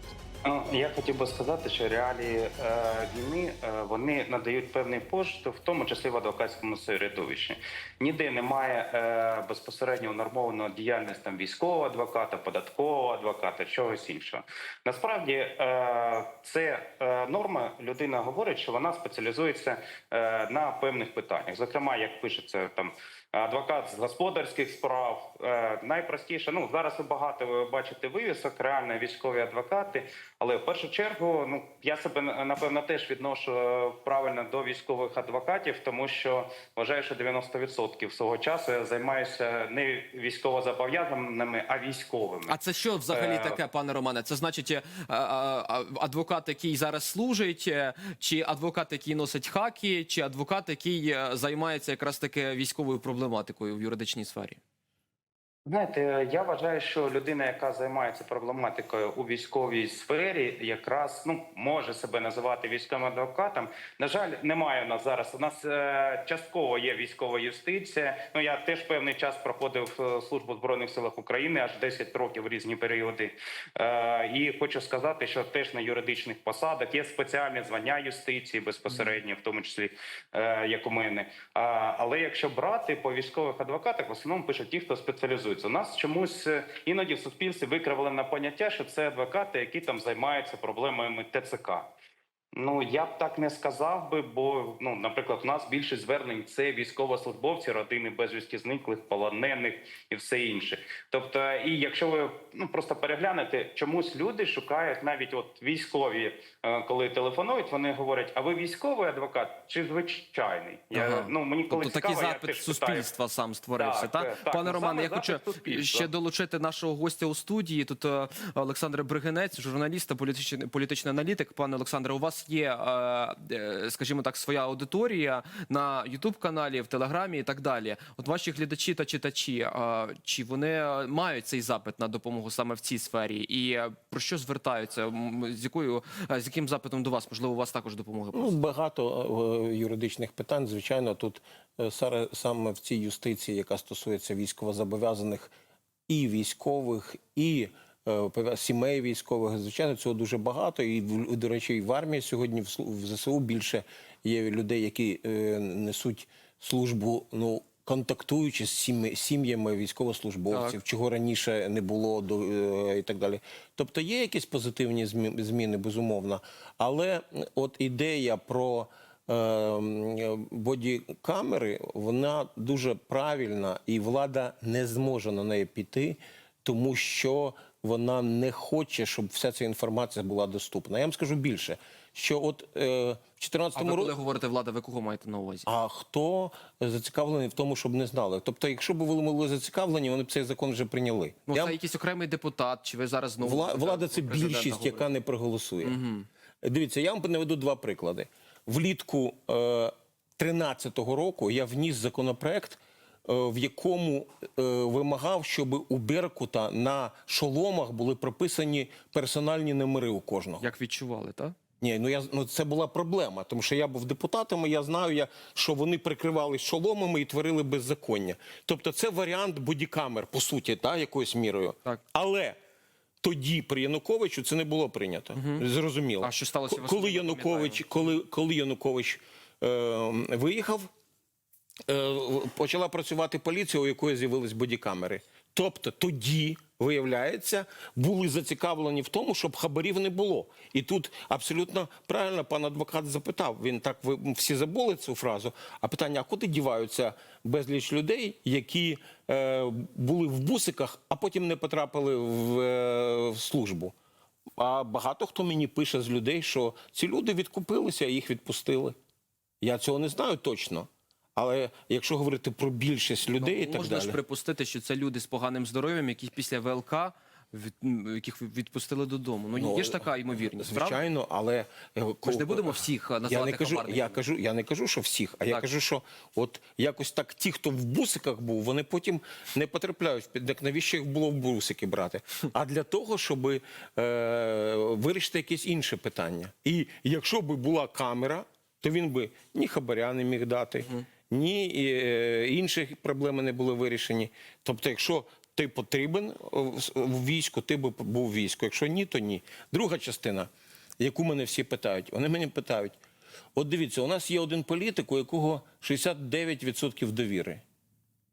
Ну, я хотів би сказати, що реалії е, війни е, вони надають певний поштовх, в тому числі в адвокатському середовищі. Ніде немає е, безпосередньо унормованого діяльність там військового адвоката, податкового адвоката, чогось іншого. Насправді е, це е, норма. Людина говорить, що вона спеціалізується е, на певних питаннях. Зокрема, як пишеться там. Адвокат з господарських справ е, найпростіше. Ну зараз ви багато ви бачите вивісок, реально військові адвокати. Але в першу чергу, ну я себе напевно теж відношу е, правильно до військових адвокатів, тому що вважаю, що 90% свого часу я займаюся не військовозобов'язаними, а військовими. А це що взагалі Е, таке, пане Романе? Це значить адвокат, який зараз служить, чи адвокат, який носить хаки, чи адвокат, який займається якраз таки військовою проблематикою в юридичній сфері? Знаєте, я вважаю, що людина, яка займається проблематикою у військовій сфері, якраз ну може себе називати військовим адвокатом. На жаль, немає у нас зараз. У нас е, частково є військова юстиція. Ну я теж певний час проходив е, службу в збройних силах України, аж 10 років в різні періоди. Е, і хочу сказати, що теж на юридичних посадах є спеціальні звання юстиції безпосередньо, в тому числі е, як у мене. А, але якщо брати по військових адвокатах, в основному пишуть ті, хто спеціалізується. У нас чомусь е, іноді в суспільстві викривлено поняття, що це адвокати, які там займаються проблемами ТЦК. Ну я б так не сказав би, бо ну, наприклад, у нас більше звернень це військовослужбовці, родини безвісті зниклих, полонених і все інше. Тобто, і якщо ви ну просто переглянете, чомусь люди шукають навіть от військові, коли телефонують, вони говорять: а ви військовий адвокат чи звичайний? Я Ага. ну мені коли Тобто цікаво, такий запит теж питаю. суспільства сам створився. Так, та? е, так, Пане ну, Романе, я хочу суспільства. ще долучити нашого гостя у студії. Тут е, Олександр Бригинець, журналіст та політичний, політичний аналітик. Пане Олександре, у вас є, е, е, скажімо так, своя аудиторія на Ютуб каналі, в Телеграмі і так далі. От ваші глядачі та читачі, е, чи вони е, мають цей запит на допомогу саме в цій сфері? І е, про що звертаються? З якою е, з яким запитом до вас? Можливо, у вас також допомога Ну, багато е, юридичних питань. Звичайно, тут е, саме в цій юстиції, яка стосується військовозобов'язаних і військових, і е, сімей військових. Звичайно, цього дуже багато. І до речі, і в армії сьогодні в в ЗСУ більше є людей, які е, несуть службу. Ну контактуючи з сім'ями військовослужбовців, Так. чого раніше не було до е, і так далі. Тобто є якісь позитивні змі- зміни, безумовно. Але от ідея про е, м, бодікамери, вона дуже правильна, і влада не зможе на неї піти, тому що вона не хоче, щоб вся ця інформація була доступна. Я вам скажу більше, що от е, в А 2014 ви коли говорите влада, ви кого маєте на увазі? А хто зацікавлений в тому, щоб не знали? Тобто, якщо б вони були зацікавлені, вони б цей закон вже прийняли. Ну, Я це якийсь окремий депутат, чи ви зараз знову Вла- влада це більшість, говорити? яка не проголосує. Дивіться, я вам наведу два приклади. Влітку е, 13-го року я вніс законопроект, в якому е, вимагав, щоб у Беркута на шоломах були прописані персональні номери у кожного. Як відчували, так? Ні, ну я ну це була проблема, тому що я був депутатом, і я знаю, я, що вони прикривались шоломами і творили беззаконня. Тобто, це варіант бодікамер, по суті, та якоюсь мірою. Так. Але тоді при Януковичу це не було прийнято. Зрозуміло. А що сталося коли Янукович, коли, коли Янукович е, виїхав, е, почала працювати поліція, у якої з'явились бодікамери. Тобто тоді, виявляється, були зацікавлені в тому, щоб хабарів не було. І тут абсолютно правильно пан адвокат запитав. Він так ви всі забули цю фразу. А питання: а куди діваються безліч людей, які е, були в бусиках, а потім не потрапили в, е, в службу? А багато хто мені пише з людей, що ці люди відкупилися, і їх відпустили. Я цього не знаю точно. Але якщо говорити про більшість людей і так Ну, Можна далі, ж припустити, що це люди з поганим здоров'ям, яких після ВЛК від, яких відпустили додому. Ну, Ну, є ж така ймовірність. правда? звичайно, але е, Ми ж не будемо всіх е, я не кажу, хабарниками. я кажу, я не кажу, що всіх, а я кажу, що от якось так ті, хто в бусиках був, вони потім не потрапляють в піддек. Навіщо їх було в бусики брати? А для того, щоб е, вирішити якесь інше питання. І якщо б була камера, то він би ні хабаря не міг дати, ні е, інші проблеми не були вирішені. Тобто, якщо ти потрібен в- війську, ти би був в війську. Якщо ні, то ні. Друга частина, яку мене всі питають, вони мене питають: от дивіться, у нас є один політик, у якого 69% довіри.